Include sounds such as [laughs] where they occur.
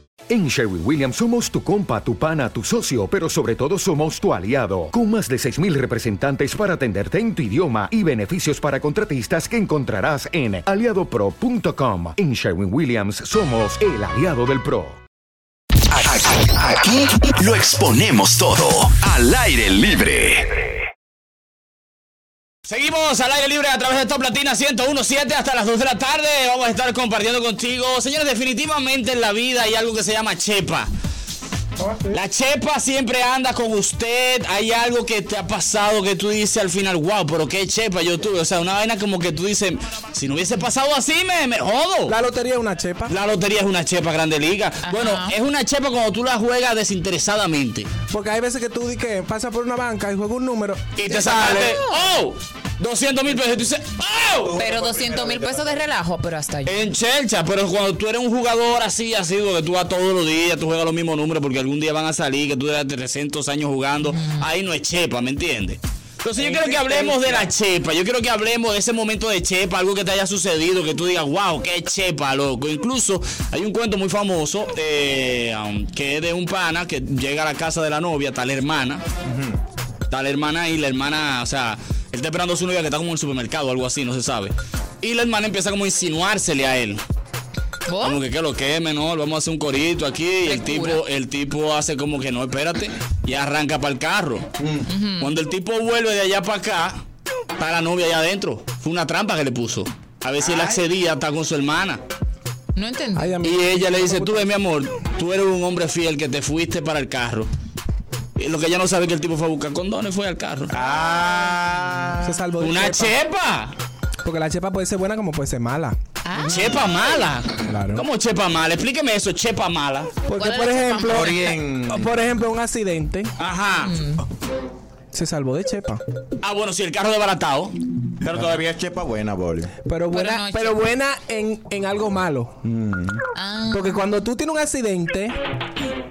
En Sherwin Williams somos tu compa, tu pana, tu socio, pero sobre todo somos tu aliado, con más de 6.000 representantes para atenderte en tu idioma y beneficios para contratistas que encontrarás en aliadopro.com. En Sherwin Williams somos el aliado del PRO. Aquí lo exponemos todo al aire libre. Seguimos al aire libre a través de Top Latina 1017 hasta las 2 de la tarde. Vamos a estar compartiendo contigo. Señores, definitivamente en la vida hay algo que se llama chepa. La chepa siempre anda con usted. Hay algo que te ha pasado que tú dices al final, wow, pero qué chepa yo tuve. O sea, una vaina como que tú dices, si no hubiese pasado así, me, me jodo. La lotería es una chepa. La lotería es una chepa grande liga. Bueno, es una chepa cuando tú la juegas desinteresadamente. Porque hay veces que tú di que pasa por una banca y juega un número. Y te sale, oh, 200 mil pesos. Y tú dices, oh. Pero 200 mil pesos de relajo, pero hasta ahí. En chelcha, pero cuando tú eres un jugador así, así, que tú vas todos los días, tú juegas los mismos números porque algún día van a salir, que tú llevas 300 años jugando, ahí no es chepa, ¿me entiendes? Entonces yo quiero que hablemos de la chepa, yo quiero que hablemos de ese momento de chepa, algo que te haya sucedido, que tú digas, wow, qué chepa, loco. Incluso hay un cuento muy famoso eh, um, que es de un pana que llega a la casa de la novia, tal hermana, tal hermana y la hermana, o sea, él está esperando a su novia que está como en el supermercado, algo así, no se sabe. Y la hermana empieza como a insinuársele a él. Como que, que lo que menor, vamos a hacer un corito aquí. Y el tipo, el tipo hace como que no, espérate. Y arranca para el carro. Cuando el tipo vuelve de allá para acá, está la novia allá adentro. Fue una trampa que le puso. A ver si él accedía, está con su hermana. No entendí. Ay, amigo. Y ella le dice, tú ves mi amor, tú eres un hombre fiel que te fuiste para el carro. Y lo que ella no sabe es que el tipo fue a buscar condones, fue al carro. Se salvó de una pues chepa. chepa. Porque la chepa puede ser buena como puede ser mala. Ah, Chepa mala. Claro. ¿Cómo chepa mala? Explíqueme eso, chepa mala. Porque, ¿Cuál por es la ejemplo, Orien. [laughs] por ejemplo, un accidente Ajá. se salvó de chepa. Ah, bueno, si el carro desbaratado. Pero todavía es chepa buena, Bolio. Pero buena, no es pero buena en, en algo malo. ah. Porque cuando tú tienes un accidente,